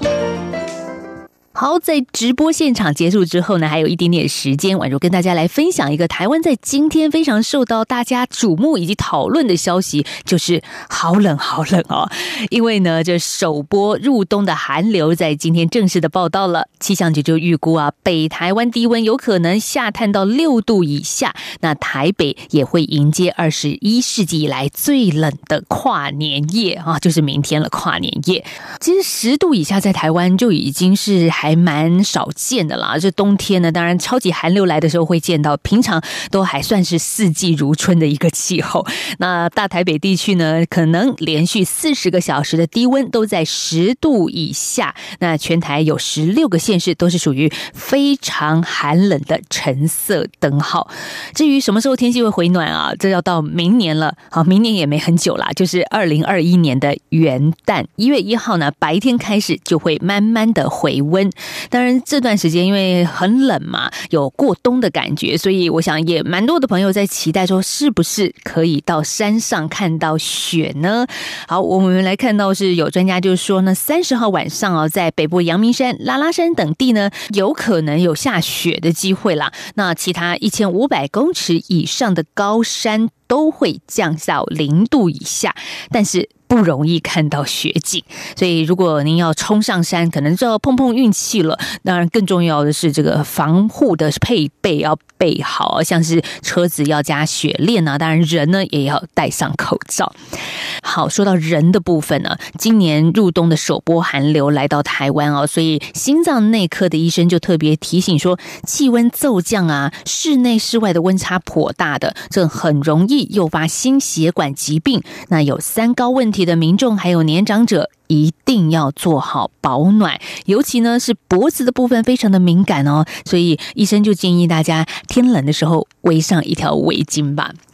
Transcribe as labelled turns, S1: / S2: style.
S1: 好，在直播现场结束之后呢，还有一点点时间，宛如跟大家来分享一个台湾在今天非常受到大家瞩目以及讨论的消息，就是好冷好冷哦， 因为呢，这首波入冬的寒流在今天正式的报道了，气象局就预估啊，北台湾低温有可能下探到六度以下，那台北也会迎接二十一世纪以来最冷的跨年夜啊，就是明天了跨年夜。其实十度以下在台湾就已经是还蛮少见的啦。这冬天呢，当然超级寒流来的时候会见到，平常都还算是四季如春的一个气候。那大台北地区呢，可能连续四十个小时的低温都在十度以下。那全台有十六个县市都是属于非常寒冷的橙色灯号。至于什么时候天气会回暖啊，这要到明年了。好，明年也没很久啦，就是二零二一年的元旦，一月一号呢，白天开始就会慢慢的回温。当然这段时间因为很冷嘛，有过冬的感觉，所以我想也蛮多的朋友在期待说，是不是可以到山上看到雪呢？好，我们来看到是有专家就是说呢，三十号晚上啊，在北部阳明山、拉拉山等地呢，有可能有下雪的机会啦。那其他一千五百公尺以上的高山都会降到零度以下，但是。不容易看到雪景，所以如果您要冲上山，可能就要碰碰运气了。当然，更重要的是这个防护的配备要备好，像是车子要加雪链啊，当然人呢也要戴上口罩。好，说到人的部分呢，今年入冬的首波寒流来到台湾哦，所以心脏内科的医生就特别提醒说，气温骤降啊，室内室外的温差颇大的，这很容易诱发心血管疾病。那有三高问题的民众，还有年长者。一定要做好保暖，尤其呢是脖子的部分非常的敏感哦，所以医生就建议大家天冷的时候围上一条围巾吧。